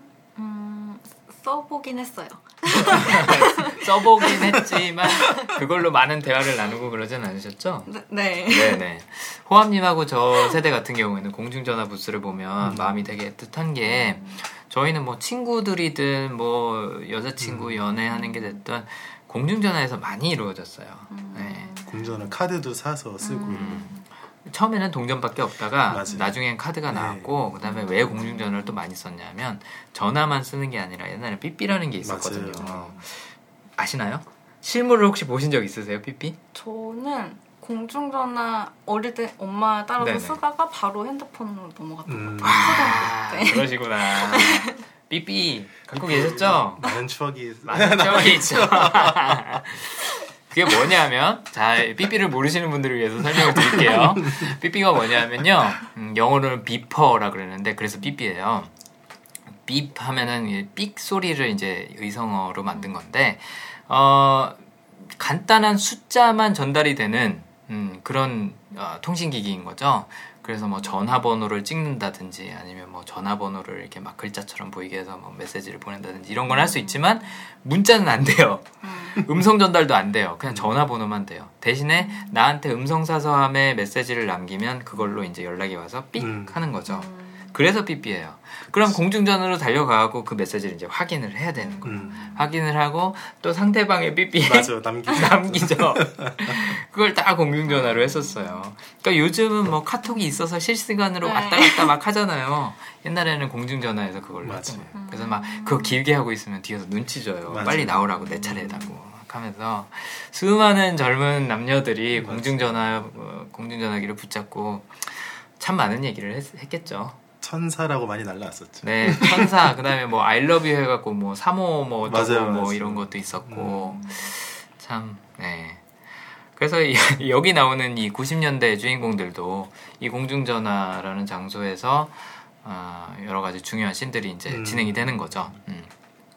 음, 써보긴 했어요. 써보긴 했지만 그걸로 많은 대화를 나누고 그러진 않으셨죠? 네. 네. 네네. 호암님하고 저 세대 같은 경우에는 공중전화 부스를 보면 음. 마음이 되게 애틋한 게 저희는 뭐 친구들이든 뭐 여자친구 음. 연애하는 게 됐든 공중전화에서 많이 이루어졌어요. 음. 네. 공중전화 카드도 사서 쓰고 음. 처음에는 동전밖에 없다가 맞아요. 나중엔 카드가 네. 나왔고 그다음에 왜 공중전화를 또 많이 썼냐면 전화만 쓰는 게 아니라 옛날에 삐삐라는 게 있었거든요. 맞아요. 아시나요? 실물을 혹시 보신 적 있으세요, 삐삐? 저는 공중전화 어릴 때 엄마 따라서 네네. 쓰다가 바로 핸드폰으로 넘어갔던 음. 것 같아요. 아, 네. 그러시구나. 삐삐 갖고 계셨죠? 많은 추억이 많은 적이 있죠. 그게 뭐냐면, 자, 삐삐를 모르시는 분들을 위해서 설명을 드릴게요. 삐삐가 뭐냐면요, 음, 영어로는 비퍼라 그러는데, 그래서 삐삐예요. 삐 하면은 이삑 소리를 이제 의성어로 만든 건데, 어, 간단한 숫자만 전달이 되는 음, 그런 어, 통신기기인 거죠. 그래서 뭐 전화번호를 찍는다든지 아니면 뭐 전화번호를 이렇게 막 글자처럼 보이게 해서 뭐 메시지를 보낸다든지 이런 건 할 수 있지만 문자는 안 돼요. 음. 음성 전달도 안 돼요. 그냥 전화번호만 돼요. 대신에 나한테 음성 사서함에 메시지를 남기면 그걸로 이제 연락이 와서 삑 음. 하는 거죠. 음. 그래서 삐삐예요. 그럼 공중전화로 달려가고 그 메시지를 이제 확인을 해야 되는 거예요. 음. 확인을 하고 또 상대방의 삐삐에 맞아 남기죠. 남기죠. 그걸 다 공중전화로 했었어요. 그러니까 요즘은 뭐 카톡이 있어서 실시간으로 네. 왔다 갔다 막 하잖아요. 옛날에는 공중전화에서 그걸로 맞아요. 했던 거예요. 그래서 막 그거 길게 하고 있으면 뒤에서 눈치 줘요. 맞아요. 빨리 나오라고 내 차례다고 막 하면서 수많은 젊은 남녀들이 맞아요. 공중전화 어, 공중전화기를 붙잡고 참 많은 얘기를 했, 했겠죠. 천사라고 많이 날라왔었죠. 네, 천사 그다음에 뭐 아이러브 해갖고 뭐 3호 뭐 맞아요, 뭐 맞아요. 이런 것도 있었고 참 네. 그래서 이- 여기 나오는 이 90년대 주인공들도 이 공중전화라는 장소에서 아, 여러 가지 중요한 씬들이 이제 음. 진행이 되는 거죠. 음.